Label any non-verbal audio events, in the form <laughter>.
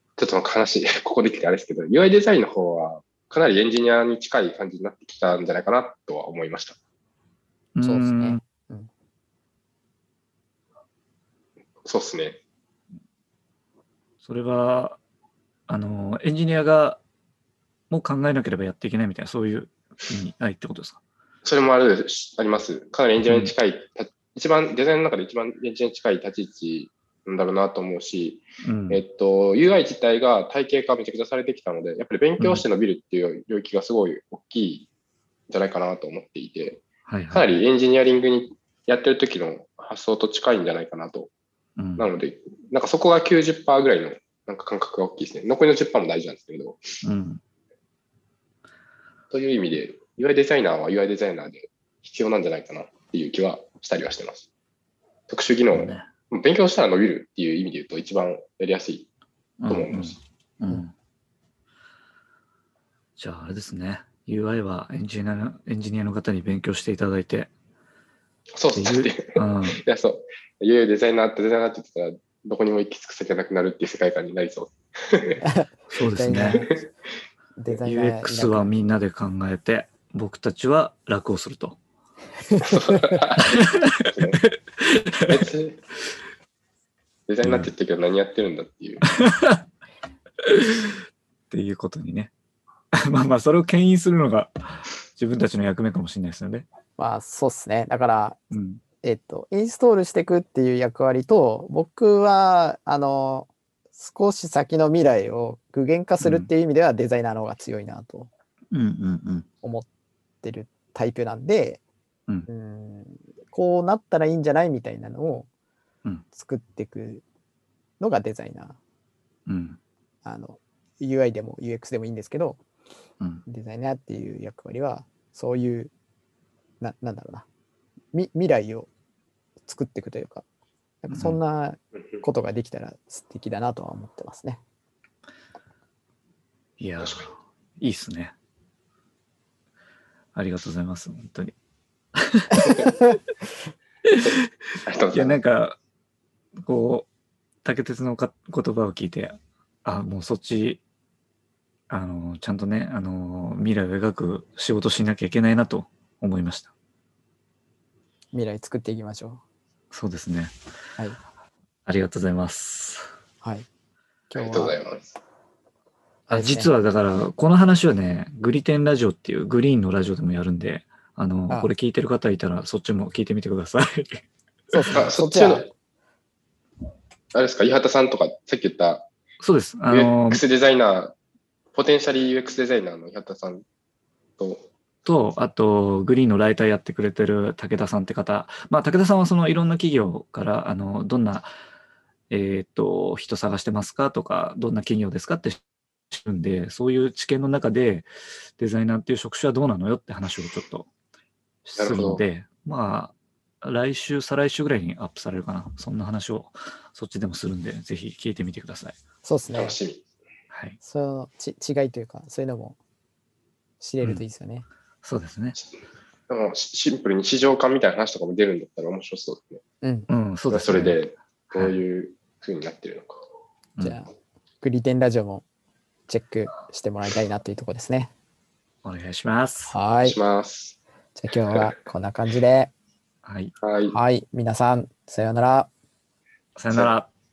ちょっとなんか話、 <laughs> ここできてあれですけど、UI デザインの方は、かなりエンジニアに近い感じになってきたんじゃないかなとは思いました。そうですねん。そうですね。それは、あの、エンジニアが、もう考えなければやっていけないみたいな、そういう意味合いってことですかそれもあるし、あります。かなりエンジニアに近い、た一番、デザインの中で一番エンジニアに近い立ち位置なんだろうなと思うし、うんえっと、UI 自体が体系化めちゃくちゃされてきたので、やっぱり勉強して伸びるっていう領域がすごい大きいんじゃないかなと思っていて、はいかは。ないりエンジニアリングにやってる時の発想と近いんじゃないかなと。うんなので、なんかそこが90%ぐらいのなんか感覚が大きいですね。残りの10%も大事なんですけれど、うんという意味で、UI デザイナーは UI デザイナーで必要なんじゃないかなっていう気はしたりはしてます。特殊技能、ね勉強したら伸びるっていう意味で言うと一番やりやすいと思います。うんうんじゃああれですね UI はエンジニアのエンジニアの方に勉強していただいて、そうですね。うん、いや、そう。いよいよデザイナーってデザイナーって言ってたら、どこにも行き着く先がなくなるっていう世界観になりそう。 <laughs> そデうでザすイナねー。デザイナーいなくなる UX はみんなで考えて僕たちは楽をすると別にデザイナーって言ったけど何やってるんだっていう。っていうことにね <laughs> まあまあそれを牽引するのが自分たちの役目かもしれないですよね、まあそうっすね。だから、うん、えっと、インストールしていくっていう役割と、僕は、あの、少し先の未来を具現化するっていう意味ではデザイナーの方が強いなとうんうん思ってるタイプなんで、うんんこうなったらいいんじゃないみたいなのをうん作っていくのがデザイナー。うんうんあの UI でも UX でもいいんですけど、うんデザイナーっていう役割は、そういう、ななんだろうな、み未来を作っていくというか、なんかそんなことができたら素敵だなとは思ってますね。いや確ー、いいっすね。ありがとうございます、本当に。ありがとうごいざや、いまなんか、こう、竹鉄のか言葉を聞いて、あ、もうそっち、あの、ちゃんとね、あの、未来を描く仕事しなきゃいけないなと思いました。未来作っていきましょそうですね。はい。ありがとうございます。う。はい。す。ありがとうございます。あ実ははだから、この話はね、グリテンラジオっていうグリーンのラジオでもやるんで、あの、あこれ聞いてる方いたら、そっちも聞いてみてく <laughs> ださい。そうですねそあ、そっっちちのは、あれですか、伊畑さんとか、さっき言ったそうです。あの、 UX デザイナー、ポテンシャリー UX デザイナーの伊畑さんと、と、あと、グリーンのライターやってくれてる武田さんって方。まあ、武田さんはそのいろんな企業から、あの、どんな、えーっと、人探してますかとか、どんな企業ですかって知るんで、そういう知見の中で、デザイナーっていう職種はどうなのよって話をちょっとするので、まあ、来週、再来週ぐらいにアップされるかな。そんな話をそっちでもするんで、ぜひ聞いてみてください。そうですね楽。しみ。はい。そのち違いというか、そういうのも知れるといいですよね。そうですね。でもシシンプルに市場感みたいな話とかも出るんだったら面白そうですね。うん。うん、そうです、そね。れで、どうはいいう風になってるのか。うんじゃあ、グリテンラジオもチェックしてもらいたいなというところですね。お願いします。はい。しじゃます。あ今日はこんな感じで、はい。はい。はい。皆さん、さようなら。さよなら。